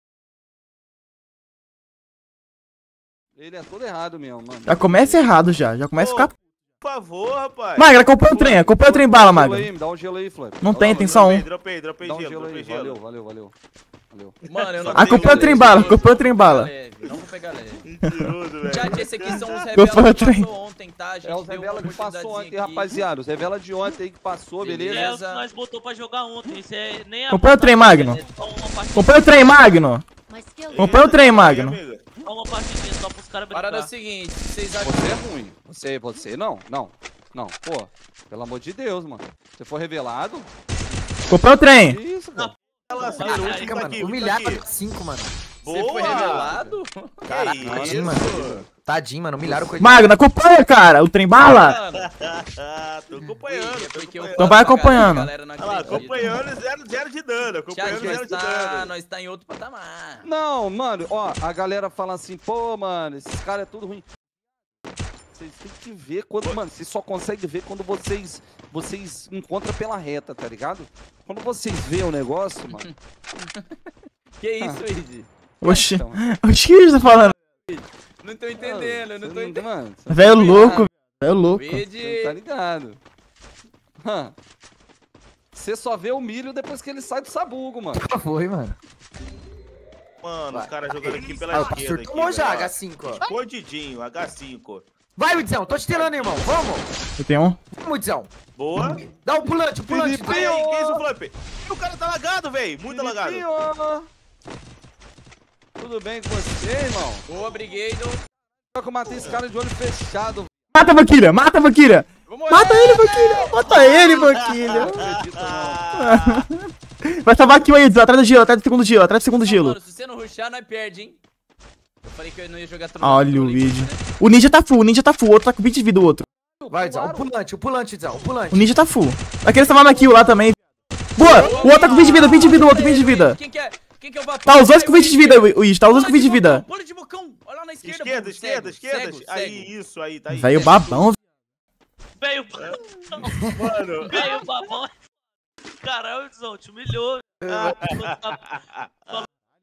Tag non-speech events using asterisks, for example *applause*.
Ele é todo errado mesmo, mano. Já começa errado já, já começa a ficar... Por favor, rapaz. Magra, acompanha o trem, acompanha o trem bala, Dá um gelo Magra. dá um gelo aí, Flávio. Não tem, um- tem só um. Dropei, dropei um gelo, dropei gelo. Valeu, valeu, valeu. Valeu. Mano, eu não Acompanha vou pegar o trem leve, bala, eu vou acompanha o trem pegar bala. leve, Não vou pegar leve. Mentiroso, velho. Chat, esse aqui são os revelas o que trem. passou ontem, tá? Gente É os revela que passou ontem, rapaziada. Os revela de ontem aí que passou, beleza? É, os que nós botou pra jogar ontem. Isso é nem a. Acompanha o trem, Magno. É Acompanha o trem, Magno. Acompanha o trem, Magno. Amiga. só uma partidinha só pros caras Parada é o seguinte, vocês acham Você é ruim. Você, você não, não. Não, pô. Pelo amor de Deus, mano. Você for revelado? Acompanha o trem. Que isso, cara? Ela aqui, mano. fica Humilhar aqui. 5, mano. Você foi Boa! revelado? Caraca, Tadinho, mano. Tadinho, mano. Humilharam o coitado. Magno, acompanha, cara, o trem bala. Ah, *laughs* tô acompanhando, tô acompanhando. Então vai acompanhando. Olha lá, acompanhando zero, zero de dano, acompanhando Chat, zero nós de tá, dano. nós tá em outro patamar. Não, mano, ó, a galera fala assim, pô, mano, esses caras é tudo ruim. Vocês têm que ver quando, mano, vocês só conseguem ver quando vocês, vocês encontram pela reta, tá ligado? Quando vocês veem o negócio, mano. *laughs* Que isso, Id? Oxi, então, *laughs* oxi, o que você tá falando? Não tô entendendo, eu não tô entendendo. Mano, você Velho tá louco, velho louco. Tá ligado. Hã. Você só vê o milho depois que ele sai do sabugo, mano. Foi, mano. Mano, os caras jogando aqui pela Ah, esquerda. pastor aqui, já, velho, ó. H5, ó. Escondidinho, H5. Vai, Widzão. Tô te telando, irmão. Vamos. Eu tenho um. Vamos, Widzão. Boa. Dá um pulante, um pulante. Felipe, aí, que isso, Flump? O cara tá lagado, velho. Muito lagado. Filipinho! Tudo bem com você, irmão? boa, Brigado. Só que eu matei esse cara de olho fechado. Mata a Valkyria, mata a Valkyria. Vamos Mata ele, Valkyria. Mata ele, Valkyria. Não acredito, não. *laughs* Vai salvar aqui o Aids, atrás do gelo, atrás do segundo gelo, atrás do segundo gelo. Mano, se você não rushar, nós perde, hein? Eu falei que eu não ia jogar tudo. Olha o vídeo. O ninja tá full, o ninja tá full, o outro tá com 20 de vida, o outro. Vai, Widzão. O pulante, o pulante, Widzão. O pulante. O ninja tá full. Querer salvar na kill lá também. Boa! O outro tá com 20 de vida, 20 de vida, o outro 20 de vida. Quem que é? Quem que é o vapor? Tá os dois com 20 de vida, o Id, tá os dois com 20 de vida. Pula de bocão. Olha lá na esquerda. Esquerda, esquerda, esquerda. Aí, isso, aí, tá aí. Velho babão, Veio, Mano. *laughs* veio, babão. Caralho, Zão, te humilhou. *laughs*